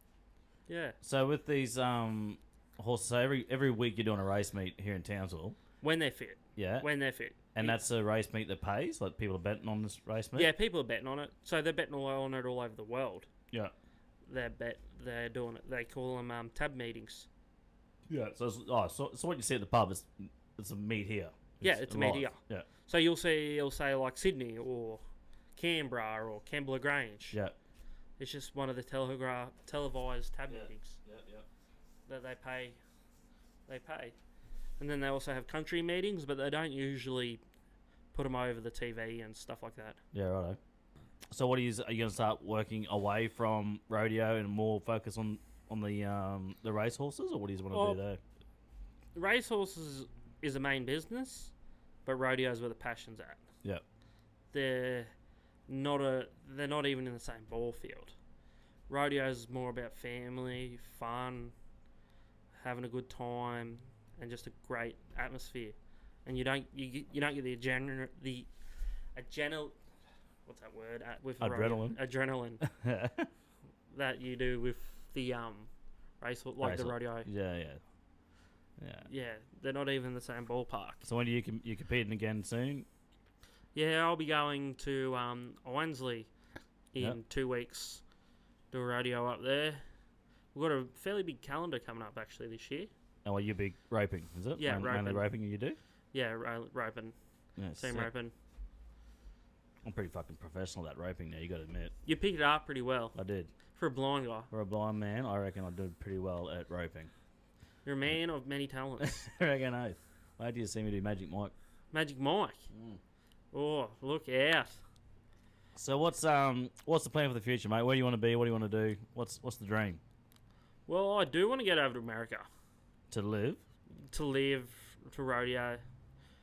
Yeah, So with these um horses, so every every week you're doing a race meet here in Townsville. when they're fit, Yeah. when they're fit, and that's a race meet that pays. Like people are betting on this race meet. yeah people are betting on it. So they're betting all on it all over the world. Yeah. They're bet they're doing it. They call them um, tab meetings. Yeah. So it's, oh, so so what you see at the pub is it's a meet here. Yeah, it's a meet live. here. Yeah. So you'll see you'll say like Sydney or Canberra or Canberra Grange. Yeah. It's just one of the telegraph televised tab meetings that they pay. They pay, and then they also have country meetings, but they don't usually put them over the TV and stuff like that. Yeah. Righto. So what is are you going to start working away from rodeo and more focus on on the um the race horses or what do you want to Well, do there? Racehorses is a main business, but rodeo's where the passion's at. Yeah. They're not a. They're not even in the same ball field. Rodeo's more about family, fun, having a good time, and just a great atmosphere. And you don't you get- you don't get the adrenaline the adrenal what's that word uh, with rodeo? Adrenaline. adrenaline yeah. that you do with the um race like Race the horse. rodeo. Yeah. Yeah. Yeah, they're not even in the same ballpark. So when are you com- you competing again soon? Yeah, I'll be going to um, Wansley in Yeah. two weeks. Do a rodeo up there. We've got a fairly big calendar coming up actually this year. Oh, well, you be roping, is it? Yeah, Mainly roping. roping you do? Yeah, ro- roping, Yeah, team sick. roping. I'm pretty fucking professional at roping now, you gotta admit. You pick it up pretty well I did. for a blind guy. For a blind man, I reckon I did pretty well at roping. You're a man of many talents. I reckon oath. Why do you see me do Magic Mike? Magic Mike. Mm. Oh, look out! So what's um what's the plan for the future, mate? Where do you want to be? What do you want to do? What's what's the dream? Well, I do want to get over to America To live? to live to rodeo.